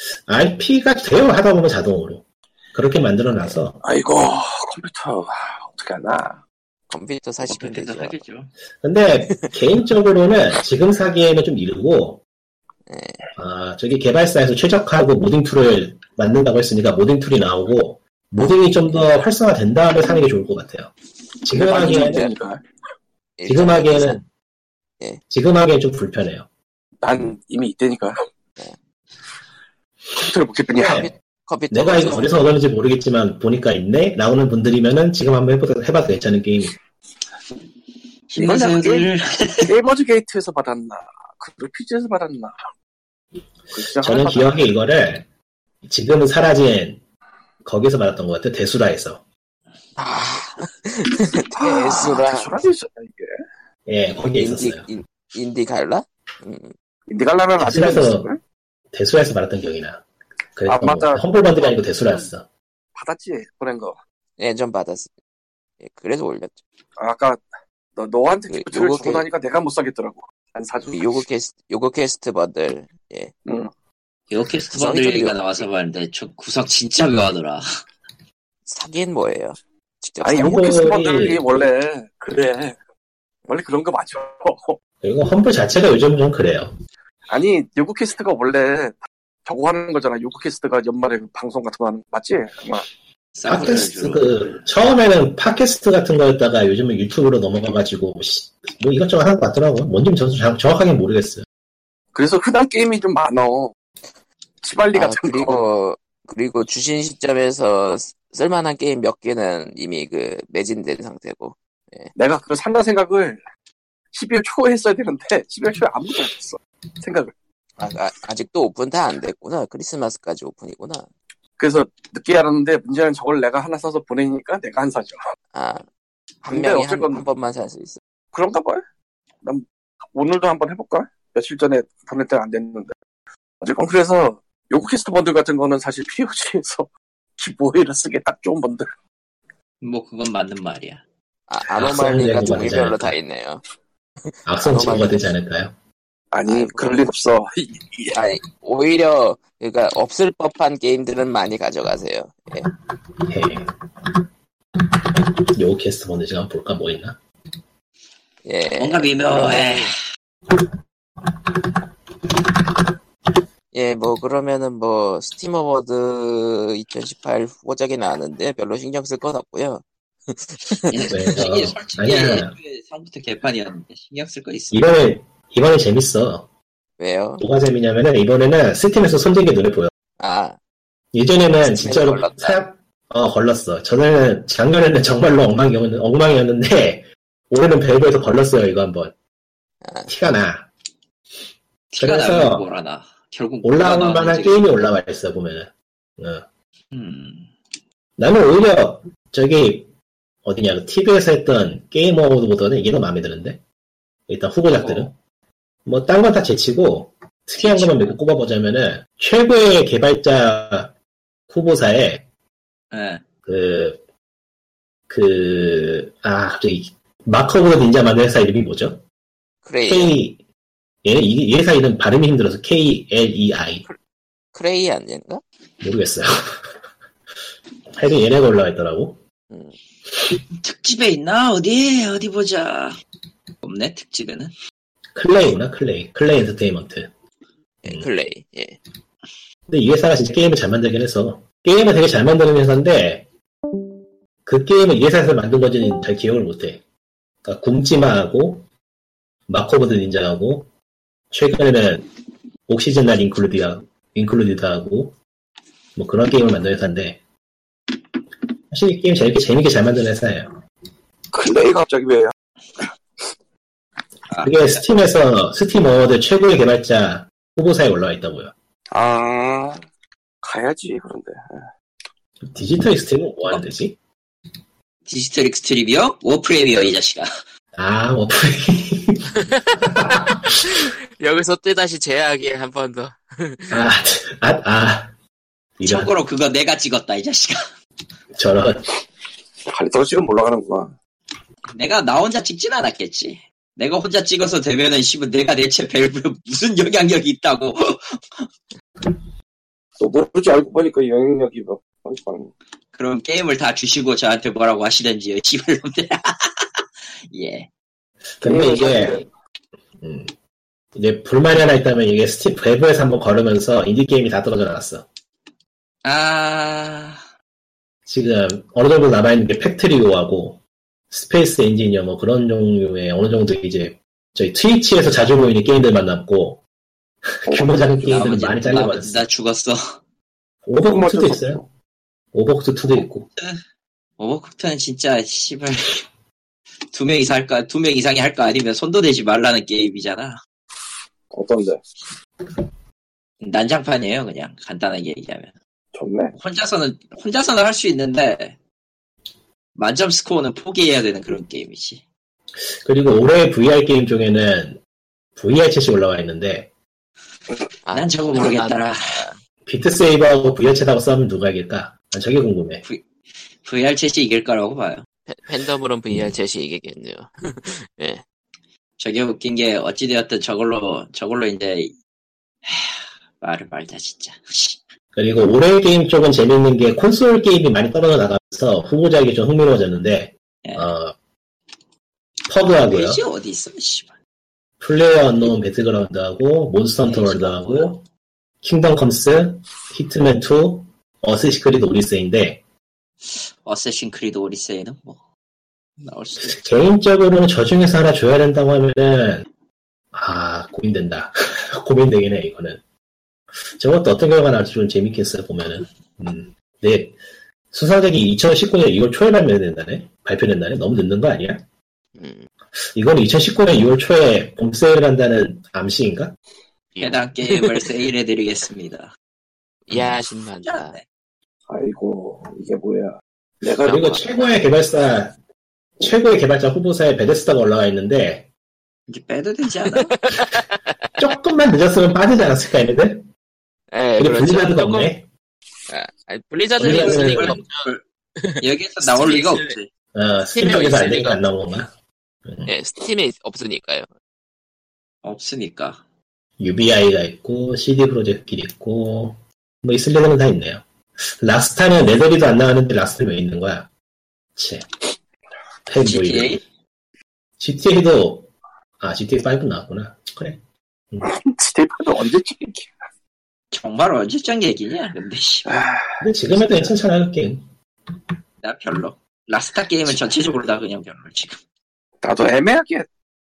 RP가 돼요 하다 보면 자동으로. 그렇게 만들어 놔서. 아이고 컴퓨터 아, 어떻게 하나? 컴퓨터 사시면 어떻게든 되죠. 하겠죠. 근데 개인적으로는 지금 사기에는 좀 이르고 네. 아, 저기 개발사에서 최적화하고 모딩 툴을 만든다고 했으니까 모딩 툴이 나오고 모딩이 좀 더 활성화된 다음에 사는 게 좋을 것 같아요. 지금 하기에는 완전 이걸. 지금 하기에는 일정한 네. 예. 지금 하기엔 좀 불편해요. 난 이미 이때니까. 네. 컴퓨터를 못했뿐이야 컴퓨- 컴퓨터 네. 내가 이거 사시면- 어디서 얻었는지 모르겠지만 보니까 있네 나오는 분들이면은 지금 한번 해봐도, 해봐도 괜찮은 게임. 이건 힘내세요들. 게이머즈 게이트에서 받았나? 그걸 피지에서 받았나? 그 진짜 저는 하나 기억에 이거를 지금은 사라진 거기서 받았던 것 같아요. 대수라에서. 아, 받았나? 대수라. 아, 대수라도 있었나 이게? 예, 음, 거기에 인디, 있었어요. 인, 인디 갈라? 음, 인디갈라면 아직 안 대수라에서- 있었을걸? 대수라에서 받았던 기억이 나. 그래서 아, 맞다. 험블번드가 아니고 대수라였어. 받았지 보낸 거. 예, 좀 받았습니다. 예, 그래서 올렸죠. 아, 아까 너, 너한테 그 기프트를 요거 주고 게- 나니까 내가 못 사겠더라고. 안 사줘. 그 요거 캐스트, 요거 캐스트 번들. 예. 요캐스트 구성이 번들 좀 얘기가 묘- 나와서 봤는데 저 구석 진짜 묘하더라. 사기엔 뭐예요? 직접 아니 사기- 요거- 요거캐스트 선물이- 번들이 원래 그래. 원래 그런 거 맞죠. 그리고 험블 자체가 요즘 좀 그래요. 음, 아니 요거캐스트가 원래 저거 하는 거잖아. 요거캐스트가 연말에 그 방송 같은 거 하는 거 맞지? 아마 싸구려 팟캐스트 주로. 그 처음에는 팟캐스트 같은 거였다가 요즘은 유튜브로 넘어가가지고 씨, 뭐 이것저것 하는 것 같더라고. 뭔지 저도 자- 정확하게 모르겠어요. 그래서 흔한 게임이 좀 많어. 치발리 아, 같은 거. 그리고, 그리고 주신 시점에서 쓰- 쓸만한 게임 몇 개는 이미 그 매진된 상태고. 내가 그걸 산다 생각을 12월 초에 했어야 되는데 12월 초에 아무도 못했어. 생각을. 아, 직도 오픈 다 안 됐구나. 크리스마스까지 오픈이구나. 그래서 늦게 알았는데 문제는 저걸 내가 하나 사서 보내니까 내가 안 사죠. 아, 한 근데 명이 한, 어쨌건- 한 번만 살 수 있어. 그런가 봐요. 난 오늘도 한번 해볼까? 며칠 전에 보낼 때안 됐는데. 어쨌건 그래서 요구캐스트 번들 같은 거는 사실 POG에서 기보이를 쓰기 딱 좋은 번들. 뭐 그건 맞는 말이야. 아, 아, 아노말리가 썰리는 종류별로 거잖아요. 다 있네요. 아, 악성 친구가 넘어가겠지. 되지 않을까요? 아니 아이고. 그럴 일 없어. 이- 이- 아니, 오히려, 그러니까 없을 법한 게임들은 많이 가져가세요. 예. 예. 요 캐스트 번드 지금 한번 볼까 뭐 있나? 예. 뭔가 미묘해. 네. 예, 뭐, 그러면은 뭐, 스팀 어워드 2018 후보작이 나왔는데 별로 신경 쓸 건 없고요 이게 솔직히 네. 어, 아니야. 애초에 처음부터 개판이었는데 신경 쓸 거 있어. 이번에 이번에 재밌어. 왜요? 뭐가 재미냐면은 이번에는 스팀에서 손진게 눈에 보여. 아, 예전에는 진짜로 걸렸다. 사, 어 걸렸어. 전에는 작년에는 정말로 엉망이었는, 엉망이었는데 올해는 별거에서 걸렸어요 이거 한번. 아. 티가 나. 티가 그래서 나면 뭐라나. 결국 올라올 뭐가 만한 나오는지. 게임이 올라와 있어 보면은. 어. 음. 나는 오히려 저기 어디냐 그 TV에서 했던 게임 어워드보다는 이게 더 마음에 드는데 일단 후보작들은 어. 뭐 딴 건 다 제치고 특이한 것만 몇 개 꼽아보자면은 최고의 개발자 후보사에 예. 그, 그, 아, 갑자기, 마커보드 닌자 만든 회사 이름이 뭐죠? 크레이, K, 얘, 이, 이 회사 이름 발음이 E 힘들어서 KLEI. 크레이 아닌가? 모르겠어요. 하여튼 얘네가 올라와 있더라고. 특집에 있나? 어디? 어디 보자. 없네, 특집에는. 클레이구나, 클레이. 클레이 엔터테인먼트. 예, 클레이. 예. 근데 이 회사가 진짜 게임을 잘 만들긴 해서. 게임을 되게 잘 만드는 회사인데, 그 게임을 이 회사에서 만든 건지는 잘 기억을 못해. 그러니까 굶지마하고, 마코보드 닌자하고, 최근에는 옥시즌 날 인클루디아, 인클루디드하고, 뭐 그런 게임을 만든 회사인데, 사실 이 게임 재밌게, 재밌게 잘 만드는 회사예요. 클레이 갑자기 왜요? 아, 그게 스팀에서, 스팀 어워드 최고의 개발자 후보사에 올라와 있다고요. 아 가야지 그런데 디지털 익스트림은 뭐 하는 데지? 디지털 익스트리비어? 워프레미어, 이 자식아. 아, 워프레임. 여기서 또다시 제약이 한 번 더. 아, 아, 아. 이런, 참고로 그거 내가 찍었다, 이 자식아. 저런. 갈리타고 지금 올라가는구나. 내가 나 혼자 찍진 않았겠지. 내가 혼자 찍어서 되면은, 씨발, 내가 대체 밸브에 무슨 영향력이 있다고. 또 모르지 알고 보니까 영향력이 뭐, 막 빵빵. 그럼 게임을 다 주시고 저한테 뭐라고 하시든지요, 씨발 놈들아. 예. 근데 이게, 음, 이제 불만이 하나 있다면 이게 스팀 외부에서 한번 걸으면서 인디게임이 다 떨어져 나갔어. 아, 지금 어느 정도 남아있는 게 팩트리오하고 스페이스 엔지니어 뭐 그런 종류의 어느 정도 이제 저희 트위치에서 자주 보이는 게임들만 남고 규모 작은 게임들은 나머지 많이 나머지 잘려버렸어. 나 죽었어. 오버쿡트도 있어요. 오버쿡트2도 있고. 오버쿡트는 진짜 씨발 두 명 이상 할까 두 명 이상이 할 거 아니면 손도 대지 말라는 게임이잖아. 어떤데? 난장판이에요, 그냥 간단하게 얘기하면. 좋네. 혼자서는 혼자서는 할 수 있는데 만점 스코어는 포기해야 되는 그런 게임이지. 그리고 올해 VR 게임 중에는 VR 챗이 올라와 있는데 아, 난 저거 난- 모르겠더라. 비트세이버하고 VR챗하고 싸우면 누가 이길까? 난 저게 궁금해. VR 챗이 이길 거라고 봐요. 팬- 팬덤으론 VR 제시 이기겠네요. 예. 저게 웃긴 게 어찌되었든 저걸로 저걸로 이제 하, 말을 말자 진짜. 그리고 올해 게임 쪽은 재밌는 게 콘솔 게임이 많이 떨어져 나가면서 후보작이 좀 흥미로워졌는데, 예. 어, 퍼그하고요. 그지 어디 있어, 씨발. 플레이어 언노운 배틀그라운드하고 몬스터 네, 헌터 월드하고 킹덤 컴스, 히트맨 2, 어쌔신 크리드 오리세인데 어쌔신 크리드 오리세이는 뭐 나올 수도 있 개인적으로는 저 중에서 하나 줘야 된다고 하면은 아 고민된다. 고민되긴 해 이거는. 저것도 어떤 결과가 나올지 좀 재밌겠어요 보면은. 음. 네. 수상작이 2019년 2월 초에 발매된 날에 발표된 날에 너무 늦는 거 아니야? 음, 이건 2019년 2월 초에 봄세일을 한다는 암시인가? 해당 게임을 세일해드리겠습니다. 이야 신난다. 아이고 이게 뭐야? 내가 야, 그리고 뭐. 최고의 개발사 최고의 개발자 후보사에 베데스다가 올라와 있는데 이제 빼도 되지 않아? 조금만 늦었으면 빠지지 않았을까 했는데 예, 근데 그렇죠. 블리자드가 조금- 없네. 아니, 블리자드는 있을 블리자드는 리가 원래- 없죠. 여기서 나올 리가 스트리트. 없지. 어, 스팀 스팀에 쪽에서 안 있으니까. 되니까 안 나온 건가? 예, 스팀에 있- 없으니까요. 없으니까. UBI가 있고, CD 프로젝트끼리 있고, 뭐 있을 데는 다 있네요. 락스타는 레더리도 안 나왔는데 락스타는 왜 있는 거야? 치. 팬 모임. GTA? GTA도, 아, GTA5 나왔구나. 그래. 스테이프도 언제 찍기? 정말 언제적 얘기냐? 근데 씨, 아, 근데 지금 해도 괜찮잖아, 그 게임. 나 별로. 라스타 게임은 전체적으로 다 그냥 별로 지금. 나도 애매하게